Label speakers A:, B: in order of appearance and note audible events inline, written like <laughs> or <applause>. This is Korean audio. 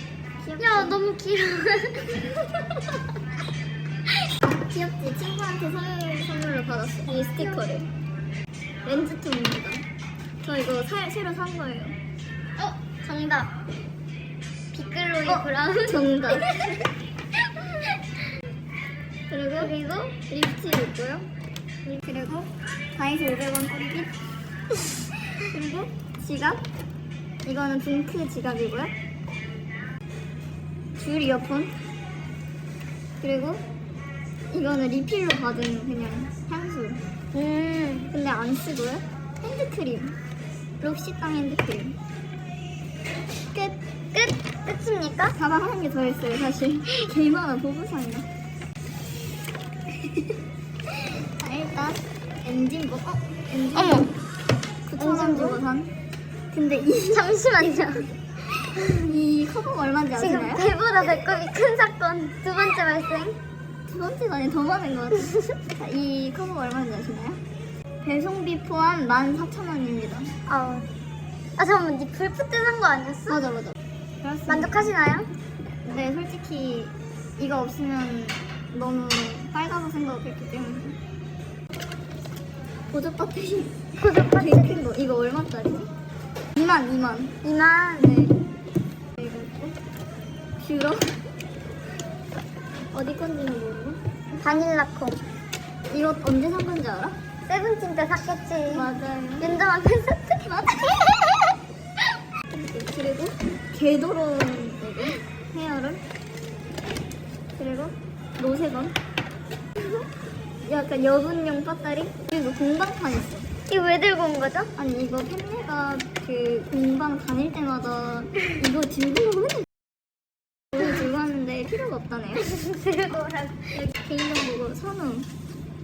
A: 귀엽지?
B: 야 너무 길어. <laughs>
A: 귀엽지? 친구한테 선물, 선물로 받았어. 이 스티커를. 렌즈통입니다. 저 이거 사, 새로 산 거예요.
B: 어 정답. 비글로이
A: 어,
B: 브라운.
A: 정답. <laughs> 그리고 그리고 립스틱 있고요. 그리고 다이소 500원 뿌리기. 그리고 지갑. 이거는 붕크 지갑이고요. 줄 이어폰. 그리고 이거는 리필로 받은 그냥 향수.
B: 음.
A: 근데 안 쓰고요. 핸드크림. 록시 땅 핸드크림. 끝.
B: 끝 끝입니까?
A: 가방 하는 게더 있어요, 사실. 개 많아, 보부상이야. 자, 일단, 엔진 뭐, 어? 엔진
B: 어머.
A: 9,000원 주고 산. 근데 이, <laughs>
B: 잠시만요.
A: 이 커버가 얼마인지
B: 지금
A: 아시나요?
B: 배보다 배꼽이 큰 사건 두 번째 발생.
A: 두 번째가 아니라 더 많은 것 같아요. 자, 이 커버가 얼마인지 아시나요? 배송비 포함 14,000원입니다.
B: 아, 아 잠깐만, 니 불프트 산거 아니었어?
A: 맞아, 맞아. 그렇습니다.
B: 만족하시나요?
A: 네, 솔직히 이거 없으면 너무 빨가서 생각했기 때문에. 보조 배터리
B: 고급
A: 되게 큰 거. 이거 얼마짜리지? 2만, 2만.
B: 2만.
A: 네. 이거 있고. 뷰러. 어디 건지는 모르고.
B: 바닐라 콩.
A: 이거 언제 산 건지 알아?
B: 세븐틴 때 샀겠지.
A: 맞아요.
B: 윤정한 콘서트?
A: 맞아. 그리고 이거 헤어를. 그리고 노세건. 그리고 약간 여분용 배터리. 그리고 공방판 있어.
B: 이거 왜 들고 온 거죠?
A: 아니 이거 팬네가 그 공방 다닐 때마다 이거 들고 맨날 이거 들고 왔는데 필요가 없다네요. <laughs>
B: 들고 오라고.
A: 개인정보고 선우.